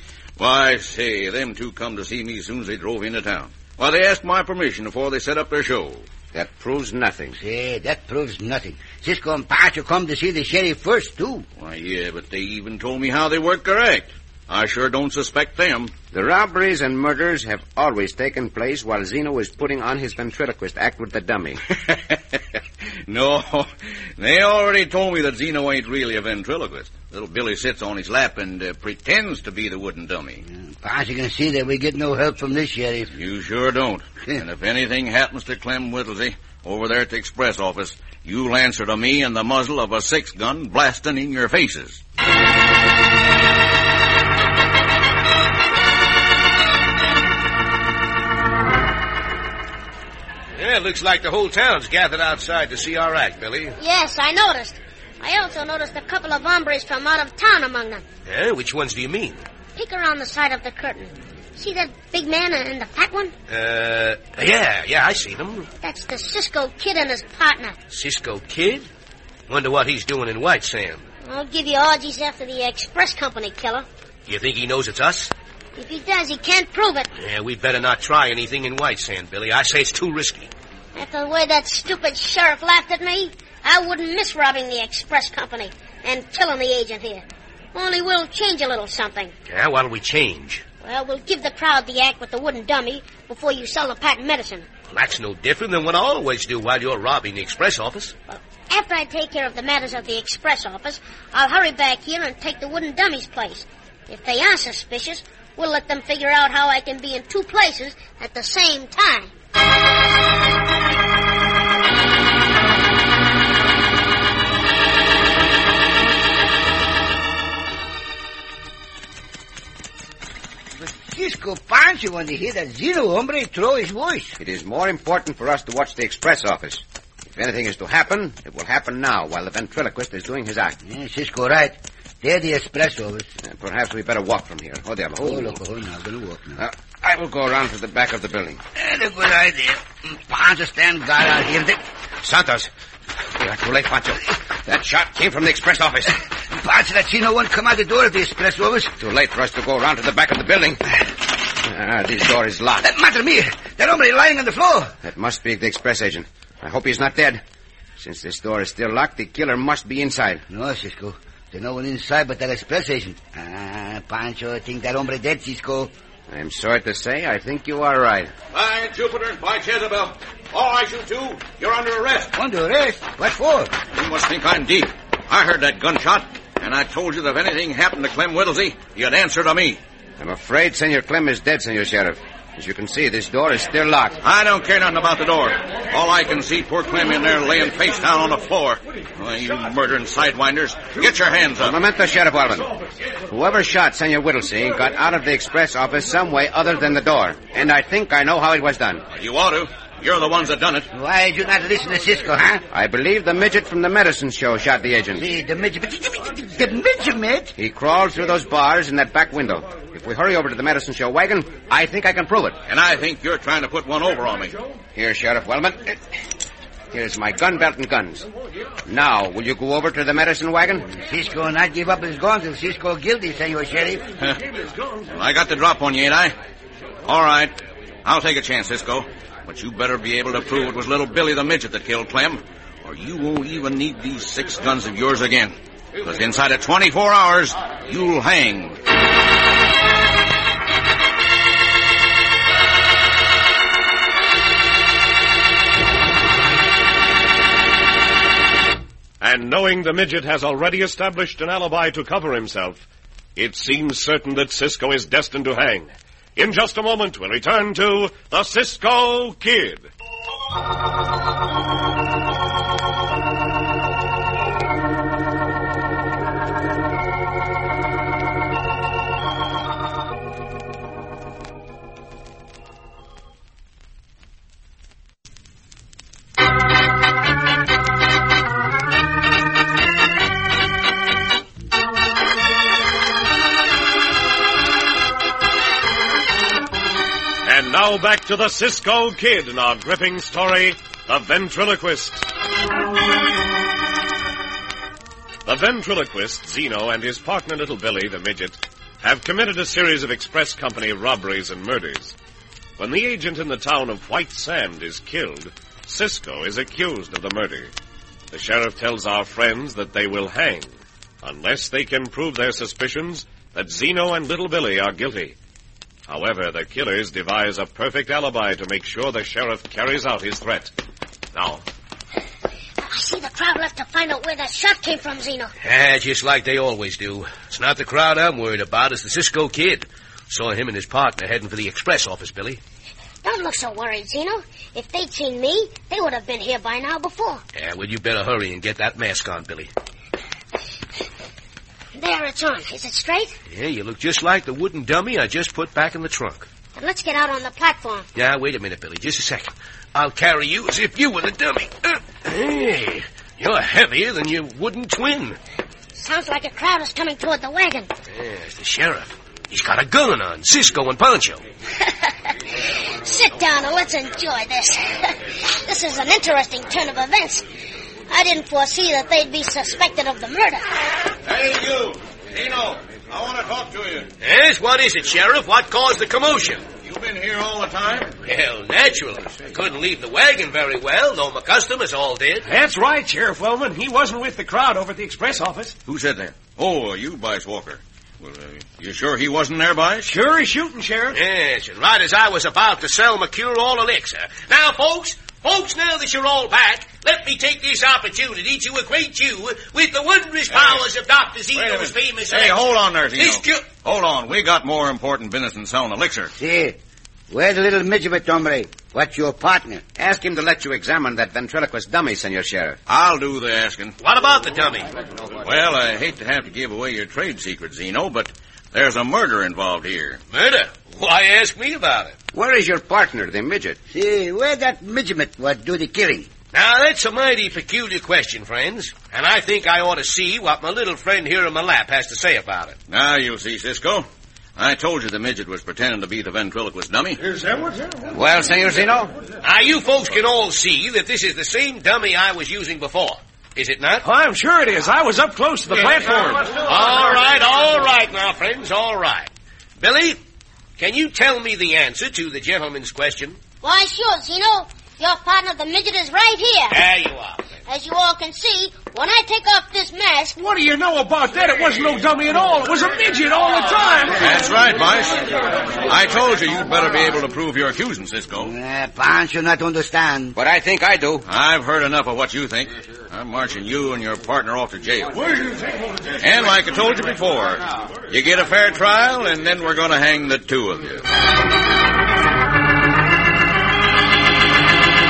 Why, say, them two come to see me as soon as they drove into town. Why, they asked my permission before they set up their show. that proves nothing. Say, that proves nothing. Cisco and Pancho come to see the sheriff first, too. Why, yeah, but they even told me how they work correct. I sure don't suspect them. The robberies and murders have always taken place while Zeno is putting on his ventriloquist act with the dummy. no, they already told me that Zeno ain't really a ventriloquist. Little Billy sits on his lap and uh, pretends to be the wooden dummy. Pancho Uh, can see that we get no help from this sheriff. You sure don't. and if anything happens to Clem Whittlesey over there at the express office, you'll answer to me and the muzzle of a six gun blasting in your faces. Yeah, it looks like the whole town's gathered outside to see our act, Billy. Yes, I noticed. I also noticed a couple of hombres from out of town among them. Yeah, which ones do you mean? Peek around the side of the curtain. See that big man and the fat one? Uh, yeah, yeah, I seen him. That's the Cisco Kid and his partner. Cisco Kid? Wonder what he's doing in White Sand. I'll give you orgies after the express company killer. You think he knows it's us? If he does, he can't prove it. Yeah, we better not try anything in White Sand, Billy. I say it's too risky. After the way that stupid sheriff laughed at me, I wouldn't miss robbing the express company and killing the agent here. Only we'll change a little something. Yeah, what'll we change? Well, we'll give the crowd the act with the wooden dummy before you sell the patent medicine. Well, that's no different than what I always do while you're robbing the express office. Well, after I take care of the matters of the express office, I'll hurry back here and take the wooden dummy's place. If they are suspicious, we'll let them figure out how I can be in two places at the same time. Cisco Pancho want to hear that Zeno hombre throw his voice. It is more important for us to watch the express office. If anything is to happen, it will happen now while the ventriloquist is doing his act. Yeah, Cisco right. They're the express office. And perhaps we better walk from here. Oh, there. Oh, Oh, look, oh, now, gonna walk now. Uh, I will go around to the back of the building. That's a good idea. Mm, Pancho stand guard out here. They- Santos, we are too late, Pancho. That shot came from the express office. Pancho that Zeno won't come out the door of the express office. Too late for us to go around to the back of the building. Ah, this door is locked. That matter me. That hombre lying on the floor. That must be the express agent. I hope he's not dead. Since this door is still locked, the killer must be inside. No, Cisco. There's no one inside but that express agent. Ah, Pancho, I think that hombre dead, Cisco. I'm sorry to say, I think you are right. By Jupiter and by Jezebel. All right, you two, you're under arrest. Under arrest? What for? You must think I'm deep. I heard that gunshot, and I told you that if anything happened to Clem Whittlesey, you'd answer to me. I'm afraid Senor Clem is dead, Senor Sheriff. As you can see, this door is still locked. I don't care nothing about the door. All I can see poor Clem in there laying face down on the floor. Why, you murdering sidewinders, get your hands A up. Memento, Sheriff Walvin. Whoever shot Senor Whittlesey got out of the express office some way other than the door. And I think I know how it was done. You ought to. You're the ones that done it. Why did you not listen to Cisco, huh? I believe the midget from the medicine show shot the agent. The, the midget. The midget? He crawled through those bars in that back window. If we hurry over to the medicine show wagon, I think I can prove it. And I think you're trying to put one over on me. Here, Sheriff Wellman. Here's my gun belt and guns. Now, will you go over to the medicine wagon? Cisco not give up his gun till Cisco guilty, senor sheriff. Well, I got the drop on you, ain't I? All right. I'll take a chance, Cisco. But you better be able to prove it was little Billy the midget that killed Clem, or you won't even need these six guns of yours again. Because inside of 24 hours, you'll hang. And knowing the midget has already established an alibi to cover himself, it seems certain that Cisco is destined to hang. In just a moment, we'll return to the Cisco Kid. And now back to the Cisco Kid in our gripping story, The Ventriloquist. The ventriloquist, Zeno, and his partner, Little Billy, the midget, have committed a series of express company robberies and murders. When the agent in the town of White Sand is killed, Cisco is accused of the murder. The sheriff tells our friends that they will hang unless they can prove their suspicions that Zeno and Little Billy are guilty. However, the killers devise a perfect alibi to make sure the sheriff carries out his threat. Now, I see the crowd left to find out where that shot came from, Zeno. Yeah, just like they always do. It's not the crowd I'm worried about, it's the Cisco Kid. Saw him and his partner heading for the express office, Billy. Don't look so worried, Zeno. If they'd seen me, they would have been here by now before. Yeah, well, you better hurry and get that mask on, Billy. There, it's on. Is it straight? Yeah, you look just like the wooden dummy I just put back in the trunk. Then let's get out on the platform. Now, wait a minute, Billy. Just a second. I'll carry you as if you were the dummy. Uh, hey, you're heavier than your wooden twin. Sounds like a crowd is coming toward the wagon. There's the sheriff. He's got a gun on Cisco and Pancho. Sit down and let's enjoy this. this is an interesting turn of events. I didn't foresee that they'd be suspected of the murder. Hey, you! Zeno, I want to talk to you. Yes, what is it, sheriff? What caused the commotion? You've been here all the time? Well, naturally. I couldn't leave the wagon very well, though my customers all did. That's right, Sheriff Wellman. He wasn't with the crowd over at the express office. Who said that? Oh, you, Bice Walker. Well, uh, you sure he wasn't there, Bice? Sure he's shooting, Sheriff. Yes, and right as I was about to sell McCure all elixir. Now, folks, folks, now that you're all back, let me take this opportunity to acquaint you with the wondrous powers of Dr. Zeno's famous... Hey, hold on there, Zeno. This ju- Hold on. We got more important business than selling elixir. See, where's the little midget, hombre? What's your partner? Ask him to let you examine that ventriloquist dummy, Senor Sheriff. I'll do the asking. What about the dummy? Well, I hate to have to give away your trade secret, Zeno, but there's a murder involved here. Murder? Why ask me about it? Where is your partner, the midget? See, where that midget what do the killing? Now, that's a mighty peculiar question, friends, and I think I ought to see what my little friend here in my lap has to say about it. Now you'll see, Cisco. I told you the midget was pretending to be the ventriloquist dummy. Well, Senor Zeno? Now, you folks can all see that this is the same dummy I was using before. Is it not? I'm sure it is. I was up close to the platform. All right, all right now, friends, all right. Billy, can you tell me the answer to the gentleman's question? Why, sure, Zeno. Your partner, the midget, is right here. There you are. friend. As you all can see, when I take off this mask, What do you know about that? It wasn't no dummy at all. It was a midget all the time. That's right, Bice. I told you you'd better be able to prove your accusing, Cisco. Uh, Pancho not understand. But I think I do. I've heard enough of what you think. I'm marching you and your partner off to jail. And like I told you before, you get a fair trial, and then we're going to hang the two of you.